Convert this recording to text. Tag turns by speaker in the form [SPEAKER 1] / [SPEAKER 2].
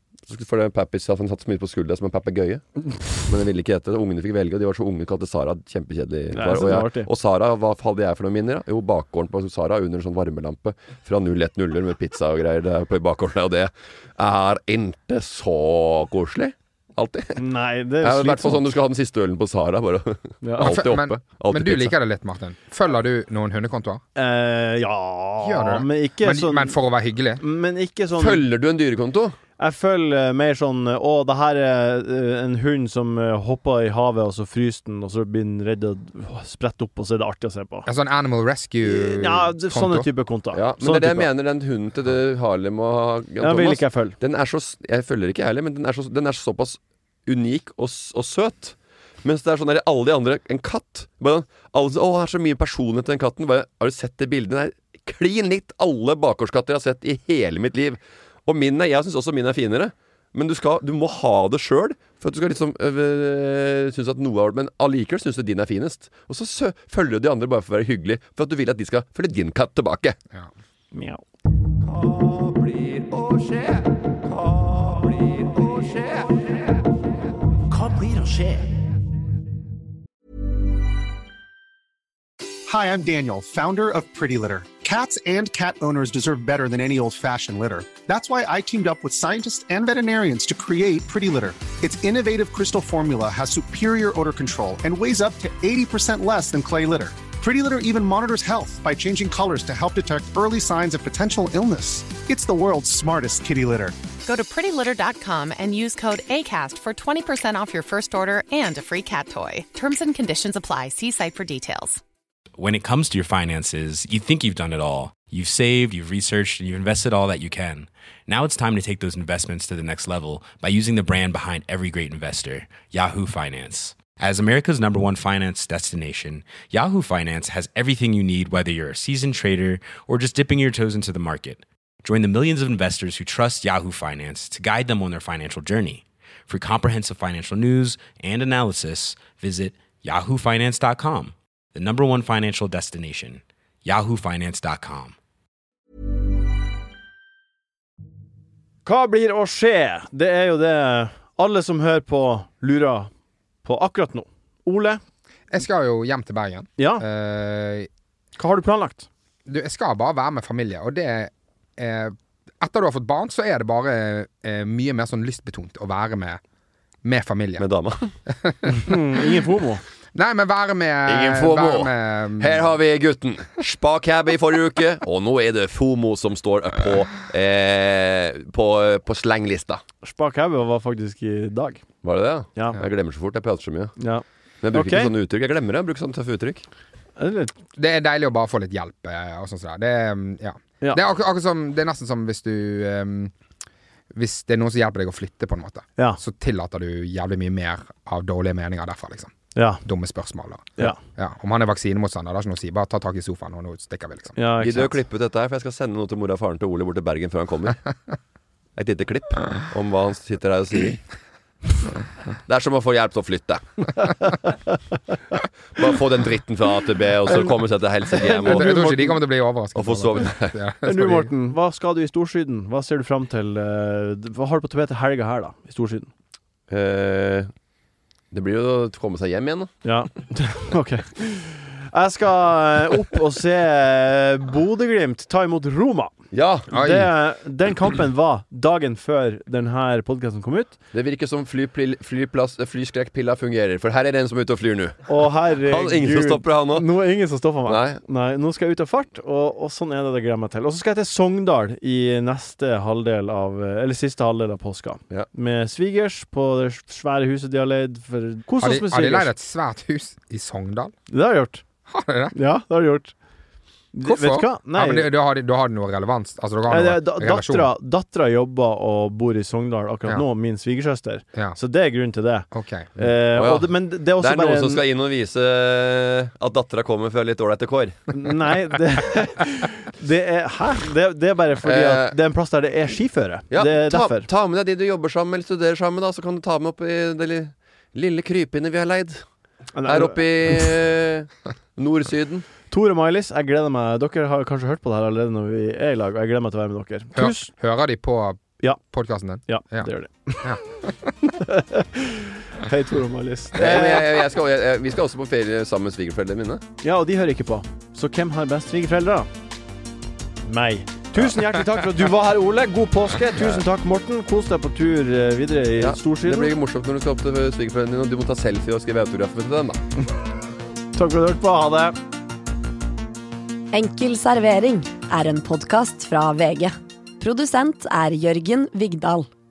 [SPEAKER 1] Så skulle- For det Pappis hadde satt så mye på skuldra som en papegøye. Men jeg ville ikke hete det. Ungene fikk velge, og de var så unge at kalte Sara
[SPEAKER 2] Nei,
[SPEAKER 1] kjempekjedelig. kar.
[SPEAKER 2] så
[SPEAKER 1] og,
[SPEAKER 2] det var
[SPEAKER 1] og Sara, hva hadde jeg for noen minner? da? Jo, bakgården på Sara under en sånn varmelampe fra 01.00 med pizza og greier der på bakgården. Og det er ikke så koselig. Alltid.
[SPEAKER 2] Nei,
[SPEAKER 1] I
[SPEAKER 2] det er
[SPEAKER 1] hvert fall
[SPEAKER 2] slitsomt.
[SPEAKER 1] sånn du skal ha den siste ølen på Sara. Bare
[SPEAKER 2] Ja.
[SPEAKER 1] alltid
[SPEAKER 3] Men,
[SPEAKER 1] oppe. Alltid
[SPEAKER 3] men du
[SPEAKER 1] pizza.
[SPEAKER 3] liker det litt, Martin. Følger du noen hundekontoer?
[SPEAKER 2] Eh, ja,
[SPEAKER 3] Gjør du det?
[SPEAKER 2] men ikke
[SPEAKER 3] men,
[SPEAKER 2] sånn
[SPEAKER 3] men for å være hyggelig?
[SPEAKER 2] Men ikke sånn
[SPEAKER 1] Følger du en dyrekonto?
[SPEAKER 2] Jeg følger mer sånn Å, det her er eh, en hund som eh, hopper i havet, og så fryser den, og så blir den redd og åh, spretter opp, og så er det artig å se på.
[SPEAKER 3] Ja, sånn Animal Rescue-konto?
[SPEAKER 2] Ja, det- sånne Sånn type kontoer.
[SPEAKER 1] Ja, men
[SPEAKER 2] Sånne
[SPEAKER 1] det er det jeg
[SPEAKER 2] typer.
[SPEAKER 1] mener den hunden til det Harlem og
[SPEAKER 2] Ja, vil ikke jeg følge.
[SPEAKER 1] Den er så, s- jeg følger ikke jeg heller, men den er, så, den er såpass unik og, s- og søt. Mens det er sånn der, alle de andre En katt. Bare, sånn, alle, så- å, det er så mye personlighet til den katten. Bare, har du sett det bildet? Den er klin likt alle bakgårdskatter jeg har sett i hele mitt liv. Og min er, jeg syns også min er finere. Men du, skal, du må ha det sjøl for at du skal liksom øh, synes at noe er Men allikevel syns du din er finest. Og så sø, følger du de andre bare for å være hyggelig, for at du vil at de skal følge din katt tilbake.
[SPEAKER 2] Mjau.
[SPEAKER 4] Hva blir å skje?
[SPEAKER 5] Hi, I'm Daniel, founder of Pretty Litter. Cats and cat owners deserve better than any old fashioned litter. That's why I teamed up with scientists and veterinarians to create Pretty Litter. Its innovative crystal formula has superior odor control and weighs up to 80% less than clay litter. Pretty Litter even monitors health by changing colors to help detect early signs of potential illness. It's the world's smartest kitty litter.
[SPEAKER 6] Go to prettylitter.com and use code ACAST for 20% off your first order and a free cat toy. Terms and conditions apply. See site for details.
[SPEAKER 7] When it comes to your finances, you think you've done it all. You've saved, you've researched, and you've invested all that you can. Now it's time to take those investments to the next level by using the brand behind every great investor, Yahoo Finance. As America's number one finance destination, Yahoo Finance has everything you need, whether you're a seasoned trader or just dipping your toes into the market. Join the millions of investors who trust Yahoo Finance to guide them on their financial journey. For comprehensive financial news and analysis, visit yahoofinance.com, the number one financial destination, yahoofinance.com.
[SPEAKER 2] Hva blir å skje? Det er jo det alle som hører på, lurer på akkurat nå. Ole?
[SPEAKER 3] Jeg skal jo hjem til Bergen.
[SPEAKER 7] Ah.
[SPEAKER 2] Ja.
[SPEAKER 3] Hva
[SPEAKER 2] har du planlagt?
[SPEAKER 3] Du, jeg skal bare være med familie, og det eh, Etter du har fått barn, så er det bare eh, mye mer sånn lystbetont å være med, med familie.
[SPEAKER 1] Med dama?
[SPEAKER 2] Hmm, ingen fomo?
[SPEAKER 3] Nei, men være med
[SPEAKER 1] Ingen FOMO.
[SPEAKER 3] være med-
[SPEAKER 1] Her har vi gutten. Spakab i forrige uke, og nå er det FOMO som står på, eh, på, på slenglista.
[SPEAKER 2] Spakhauge var faktisk i dag.
[SPEAKER 1] Var det det?
[SPEAKER 2] Ja.
[SPEAKER 1] Jeg glemmer så fort. Jeg prater så mye.
[SPEAKER 2] Ja.
[SPEAKER 1] Men jeg bruker
[SPEAKER 2] Ok.
[SPEAKER 1] ikke sånne uttrykk. Jeg glemmer det. Jeg bruker sånne tøffe uttrykk.
[SPEAKER 3] Det er deilig å bare få litt hjelp eh, og sånn som det. Det, er, mm, ja.
[SPEAKER 1] Ja.
[SPEAKER 3] det er akkurat, akkurat som Det er nesten som hvis du ehm, Hvis det er noen som hjelper deg å flytte, på en måte,
[SPEAKER 2] Ja.
[SPEAKER 3] så tillater du jævlig mye mer av dårlige meninger derfra, liksom.
[SPEAKER 2] Ja.
[SPEAKER 3] Dumme spørsmål. og-
[SPEAKER 2] Ja.
[SPEAKER 3] Om han er vaksinemotstander, det er ikke noe å si. Bare ta tak i sofaen, og nå stikker vi, liksom.
[SPEAKER 2] Ja, ikke
[SPEAKER 1] Gidder du å
[SPEAKER 2] sant.
[SPEAKER 1] klippe ut dette her, for jeg skal sende noe til mora og faren til Ole bort til Bergen før han kommer. Et lite klipp om hva han sitter her og sier. Det er som å få hjelp til å flytte. Bare få den dritten fra A til B, og så komme seg til helsike hjem.
[SPEAKER 3] Jeg tror ikke de kommer til å bli overrasket.
[SPEAKER 1] Og få sove.
[SPEAKER 2] Men Du, Morten, hva skal du i Storsiden? Hva ser du fram til? eh, Hva har du på tapetet helga her, da? I Storsiden?
[SPEAKER 1] Eh, det blir jo å komme seg hjem igjen, da.
[SPEAKER 2] Ja, ok. Jeg skal eh, opp og se eh, Bodø-Glimt ta imot Roma.
[SPEAKER 1] Ja.
[SPEAKER 2] Det, den kampen var dagen før denne podkasten kom ut.
[SPEAKER 1] Det virker som flypil- flyplass- flyskrekkpilla eh, fungerer, for her er det en som er ute og flyr nå.
[SPEAKER 2] Og herregud
[SPEAKER 1] Han- ingen som stopper han nå.
[SPEAKER 2] er ingen som stopper meg. Nei. Nå skal jeg ut av fart, og, og sånn er det det gleder jeg meg til. Og så skal jeg til Sogndal i neste halvdel av Eller siste halvdel av påska. Med svigers på det svære huset de har leid. For kos
[SPEAKER 3] Har de,
[SPEAKER 2] oss med
[SPEAKER 3] har de leid
[SPEAKER 2] svigers.
[SPEAKER 3] et svært hus i Sogndal?
[SPEAKER 2] Det har jeg gjort.
[SPEAKER 3] Har de det?
[SPEAKER 2] Ja, det har de gjort. De-
[SPEAKER 3] Hvorfor?
[SPEAKER 2] Vet du hva? Nei,
[SPEAKER 3] ja, men det, da, har de, da har de noe relevans. Altså, da har de
[SPEAKER 2] Nei,
[SPEAKER 3] noe
[SPEAKER 2] det er da-
[SPEAKER 3] relasjon.
[SPEAKER 2] dattera, dattera jobber og bor i Sogndal akkurat
[SPEAKER 3] Ja.
[SPEAKER 2] nå, min svigersøster.
[SPEAKER 3] Ja.
[SPEAKER 2] Så det er grunnen til det. Eh,
[SPEAKER 1] Å ja.
[SPEAKER 2] og det, men det det er også
[SPEAKER 1] det er noen
[SPEAKER 2] bare
[SPEAKER 1] som
[SPEAKER 2] en-
[SPEAKER 1] skal inn og vise eh, at dattera kommer fra litt ålreite kår.
[SPEAKER 2] Nei, det, det er Hæ? Det, det er bare fordi
[SPEAKER 1] Eh.
[SPEAKER 2] at det er en plass der det er skiføre.
[SPEAKER 1] Ja,
[SPEAKER 2] det er
[SPEAKER 1] ta,
[SPEAKER 2] derfor.
[SPEAKER 1] ta med deg de du jobber sammen med eller studerer sammen med, da, så kan du ta med opp i det li- lille krypinnet vi har leid.
[SPEAKER 2] Nei,
[SPEAKER 1] Her
[SPEAKER 2] det-
[SPEAKER 1] oppe i nord-syden.
[SPEAKER 2] Tor og Miley's, jeg gleder meg. Dere har kanskje hørt på det her allerede når vi er i lag, og jeg gleder meg til å være med dere.
[SPEAKER 3] Hør,
[SPEAKER 2] Tusen-
[SPEAKER 3] hører de på
[SPEAKER 2] ja.
[SPEAKER 3] podkasten din?
[SPEAKER 2] Ja, det gjør
[SPEAKER 3] de. Ja.
[SPEAKER 2] Hei, Tor og Miley's.
[SPEAKER 1] Eh, men jeg, jeg, jeg skal, jeg, jeg, vi skal også på ferie sammen med svigerforeldrene mine.
[SPEAKER 2] Ja, og de hører ikke på. Så hvem har best svigerforeldre? Meg. Tusen hjertelig takk for at du var her, Ole. God påske. Tusen takk, Morten. Kos deg på tur eh, videre i
[SPEAKER 1] Ja, det
[SPEAKER 2] Storsiden.
[SPEAKER 1] blir morsomt når du skal opp til svigerforeldrene dine, og du må ta selfie og skrive autografer til dem, da.
[SPEAKER 2] Takk for at du hørte på. Ha det.
[SPEAKER 8] Enkel servering er en podkast fra VG. Produsent er Jørgen Vigdal.